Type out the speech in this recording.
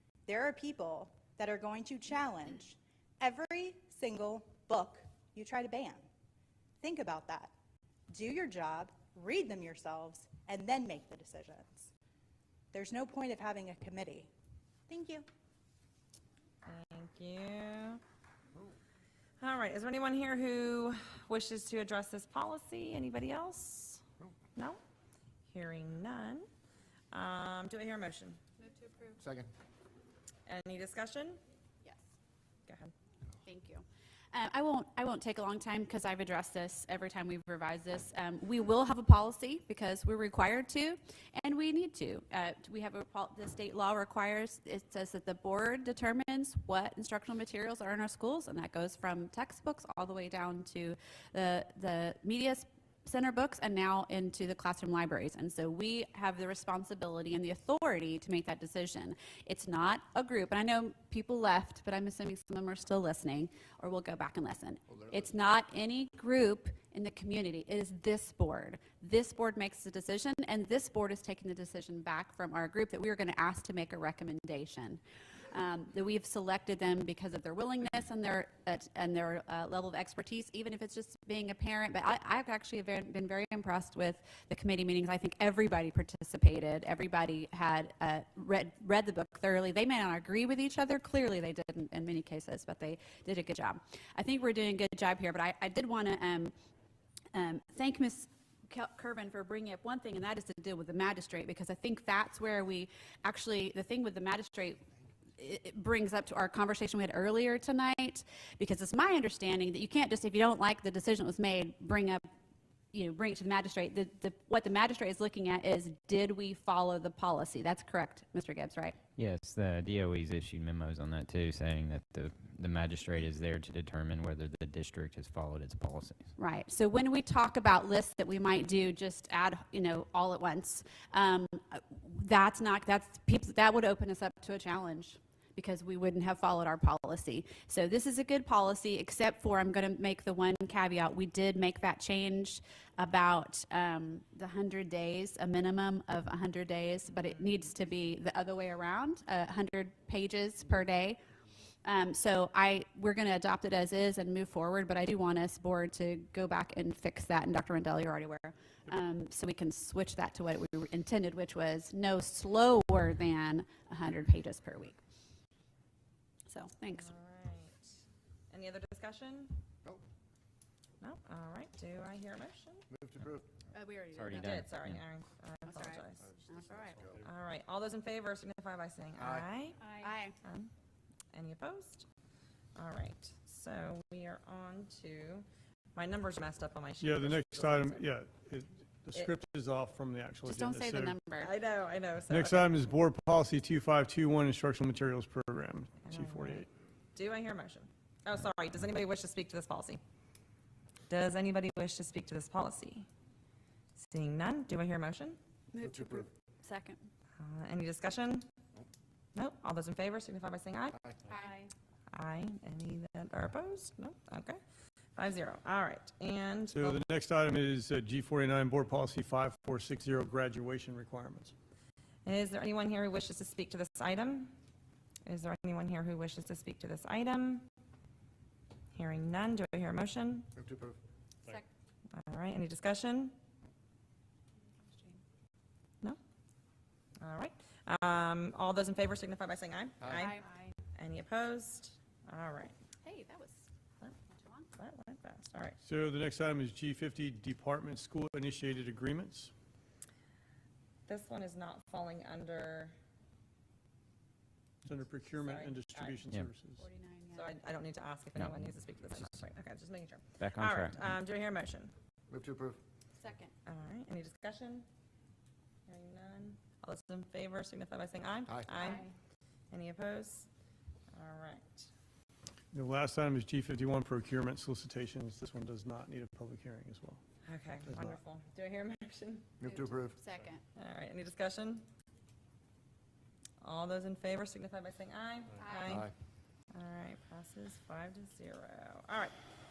there are people that are going to challenge every single book you try to ban. Think about that. Do your job, read them yourselves, and then make the decisions. There's no point of having a committee. Thank you. Thank you. All right, is there anyone here who wishes to address this policy? Anybody else? No? Hearing none. Um, do I hear a motion? Second. Any discussion? Yes, Go ahead. thank you. Um, I won't, I won't take a long time because I've addressed this every time we've revised this. Um, We will have a policy because we're required to and we need to. Uh, We have a, pol- the state law requires, it says that the board determines what instructional materials are in our schools and that goes from textbooks all the way down to the, the media s- center books and now into the classroom libraries. And so we have the responsibility and the authority to make that decision. It's not a group, and I know people left, but I'm assuming some of them are still listening or will go back and listen. It's not any group in the community, it is this board. This board makes the decision, and this board is taking the decision back from our group that we are going to ask to make a recommendation um, that we've selected them because of their willingness and their, at- and their uh, level of expertise, even if it's just being a parent. But I, I've actually ve- been very impressed with the committee meetings. I think everybody participated. Everybody had uh, read, read the book thoroughly. They may not agree with each other. Clearly, they didn't in many cases, but they did a good job. I think we're doing a good job here, but I, I did want to um, um, thank Ms. Kel- Kervin for bringing up one thing, and that is to deal with the magistrate, because I think that's where we, actually, the thing with the magistrate, it it brings up to our conversation we had earlier tonight, because it's my understanding that you can't just, if you don't like the decision that was made, bring up you know, bring it to the magistrate, the, the, what the magistrate is looking at is, did we follow the policy? That's correct, Mr. Gibbs, right? Yes, the DOE's issued memos on that too, saying that the, the magistrate is there to determine whether the district has followed its policies. Right. So when we talk about lists that we might do, just add, you know, all at once, um, that's not, that's, people, that would open us up to a challenge because we wouldn't have followed our policy. So this is a good policy, except for, I'm going to make the one caveat, we did make that change about um, the 100 days, a minimum of 100 days, but it needs to be the other way around, uh, 100 pages per day. Um, so I, we're going to adopt it as is and move forward, but I do want us board to go back and fix that, and Dr. Rendell, you're already aware. Um, so we can switch that to what we intended, which was no slower than 100 pages per week. So, thanks. All right. Any other discussion? Nope. No? All right, do I hear a motion? Move to approve. we already It's already You done. did, sorry, I- Yeah. I That's all right. apologize. That's all right. All right, all those in favor signify by saying aye. Aye. Aye. Um, Any opposed? All right, so we are on to, my number's messed up on my sheet. Yeah, the next item, yeah, it, the It- script is off from the actual Just agenda. don't say the so- number. I know, I know, so. Next item is Board Policy 2521, Instructional Materials Program, G48. Do I hear a motion? Oh, sorry, does anybody wish to speak to this policy? Does anybody wish to speak to this policy? Seeing none, do I hear a motion? Move to approve. Second. Uh, Any discussion? No, all those in favor signify by saying aye. Aye. Aye, any that are opposed? No, okay, five zero, all right, and. So the next item is uh, G49, Board Policy 5460, Graduation Requirements. Is there anyone here who wishes to speak to this item? Is there anyone here who wishes to speak to this item? Hearing none, do I hear a motion? Move to approve. All right, any discussion? No? All right. Um, All those in favor signify by saying aye. Aye. Any opposed? All right, Hey, that was not too long. that went fast, all right. So the next item is G50, Department School Initiated Agreements. This one is not falling under, It's under Procurement Sorry. and Distribution Yeah. Services. 49, so I- I don't need to ask if No. anyone needs to speak to this. item. Right, Okay, just making sure. Back on All right, track. um, do I hear a motion? Move to approve. Second. All right, any discussion? Hearing none. All those in favor signify by saying aye. Aye. Any opposed? All right. The last item is G51, Procurement Solicitations. This one does not need a public hearing as well. Okay, not. wonderful. Do I hear a motion? Move to approve. Second. All right, any discussion? All those in favor signify by saying aye. All right, passes five to zero. All right.